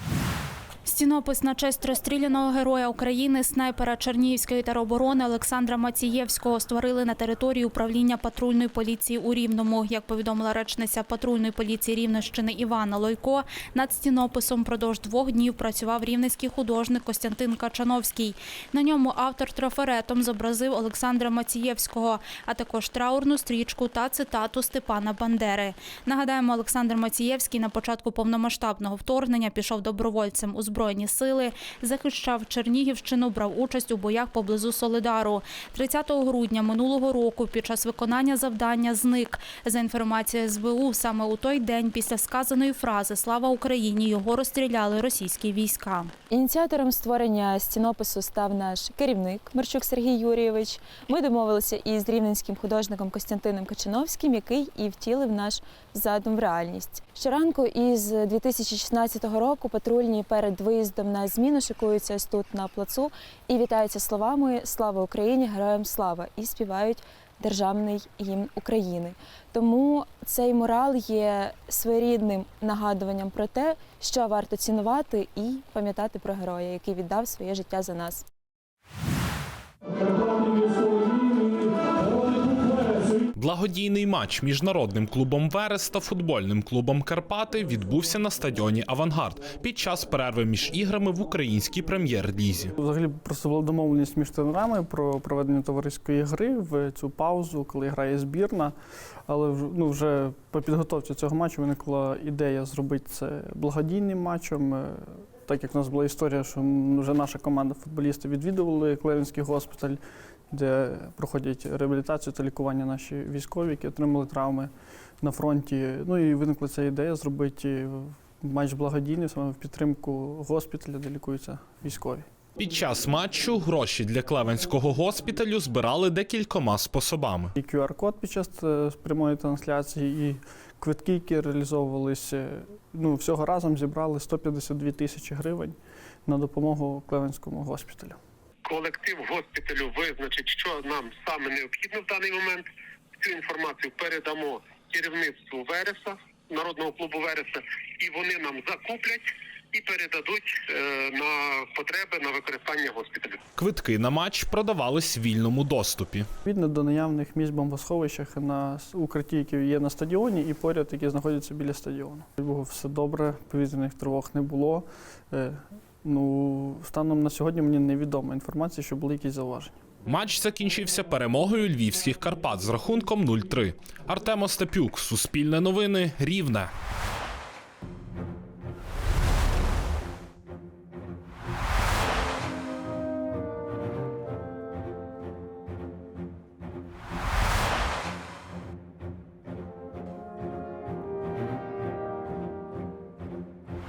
Стінопис на честь розстріляного героя України, снайпера Чернігівської тероборони Олександра Мацієвського створили на території управління патрульної поліції у Рівному. Як повідомила речниця патрульної поліції Рівненщини Івана Лойко, над стінописом продовж двох днів працював рівненський художник Костянтин Качановський. На ньому автор трафаретом зобразив Олександра Мацієвського, а також траурну стрічку та цитату Степана Бандери. Нагадаємо, Олександр Мацієвський на початку повномасштабного вторгнення пішов добровольцем у Збройні сили, захищав Чернігівщину, брав участь у боях поблизу Солидару. 30 грудня минулого року під час виконання завдання зник. За інформацією СБУ, саме у той день після сказаної фрази Слава Україні його розстріляли російські війська. Ініціатором створення стінопису став наш керівник Марчук Сергій Юрійович. Ми домовилися із рівненським художником Костянтином Качановським, який і втілив наш задум в реальність. Щоранку із 2016 року патрульні перед виїздом на зміну шикуються ось тут на плацу і вітаються словами Слава Україні! Героям слава! і співають державний гімн України. Тому цей мурал є своєрідним нагадуванням про те, що варто цінувати і пам'ятати про героя, який віддав своє життя за нас. Благодійний матч між народним клубом Верес та футбольним клубом Карпати відбувся на стадіоні Авангард під час перерви між іграми в українській прем'єр-лізі. Взагалі просто була домовленість між тренерами про проведення товариської гри в цю паузу, коли грає збірна. Але ну, вже по підготовці цього матчу виникла ідея зробити це благодійним матчем. Е, Так як в нас була історія, що вже наша команда футболісти відвідували Клевенський госпіталь, де проходять реабілітацію та лікування наші військові, які отримали травми на фронті. Ну і виникла ця ідея зробити матч благодійний саме в підтримку госпіталя, де лікуються військові. Під час матчу гроші для Клевенського госпіталю збирали декількома способами. І QR-код під час е, прямої трансляції, і квитки, які реалізовувалися. Ну, всього разом зібрали 152 тисячі гривень на допомогу Клевенському госпіталю. Колектив госпіталю визначить, що нам саме необхідно в даний момент. Цю інформацію передамо керівництву Вереса, народного клубу Вереса, і вони нам закуплять і передадуть е, на потреби на використання госпіталю. Квитки на матч продавались в вільному доступі. Відповідно до наявних місць бомбосховищах на укритті, які є на стадіоні, і поряд, які знаходяться біля стадіону. Все добре, повітряних тривог не було. Ну, станом на сьогодні мені невідома інформація, що були якісь зауваження. Матч закінчився перемогою львівських Карпат з рахунком 0-3. Артем Остапюк, Суспільне новини, Рівне.